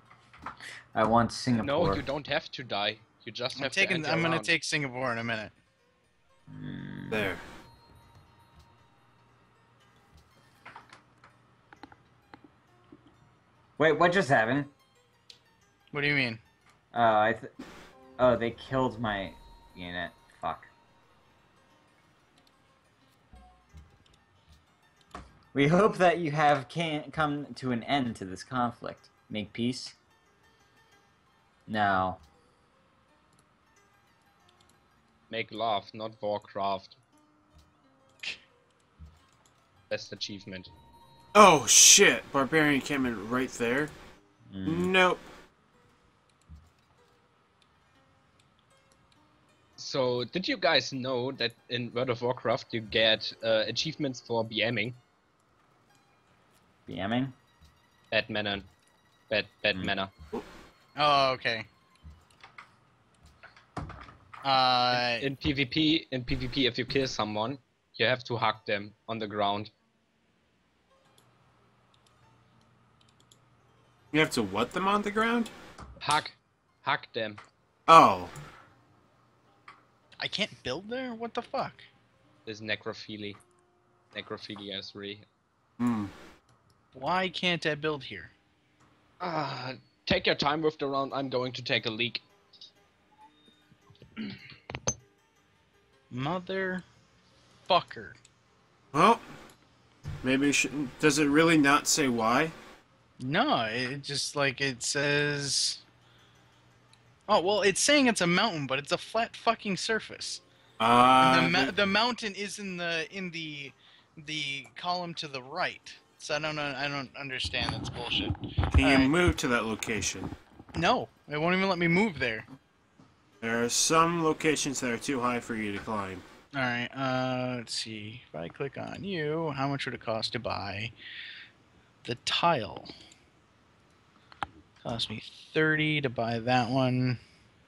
I want Singapore. No, you don't have to die. You just I'm have to taking. enter I'm gonna take Singapore in a minute. Mm, There. Wait, what just happened? What do you mean? Oh, I. Th- oh, they killed my unit. Fuck. We hope that you have can come to an end to this conflict. Make peace. No. Make love, not Warcraft. Best achievement. Oh shit! Barbarian encampment right there. Mm. Nope. So, did you guys know that in World of Warcraft you get uh, achievements for BMing? BMing? Bad manner. Bad, bad Hmm. manner. Oh, okay. Uh, In PvP, in PvP, if you kill someone, you have to hug them on the ground. You have to what them on the ground? Hug, hug them. Oh. I can't build there. What the fuck? Is necrophilia. Necrophilia is real. Hmm. Why can't I build here? Ah, take your time with the round. I'm going to take a leak. Mother, fucker. Well, maybe it should Does it really not say why? No, it just like it says. Oh well, it's saying it's a mountain, but it's a flat fucking surface. Uh, the, ma- the- mountain is in the in the the column to the right. So I don't know. I don't understand. That's bullshit. can you alright. move to that location? No, it won't even let me move there. There are some locations that are too high for you to climb. All right. Uh, let's see. If I click on you, how much would it cost to buy the tile? Cost me thirty to buy that one.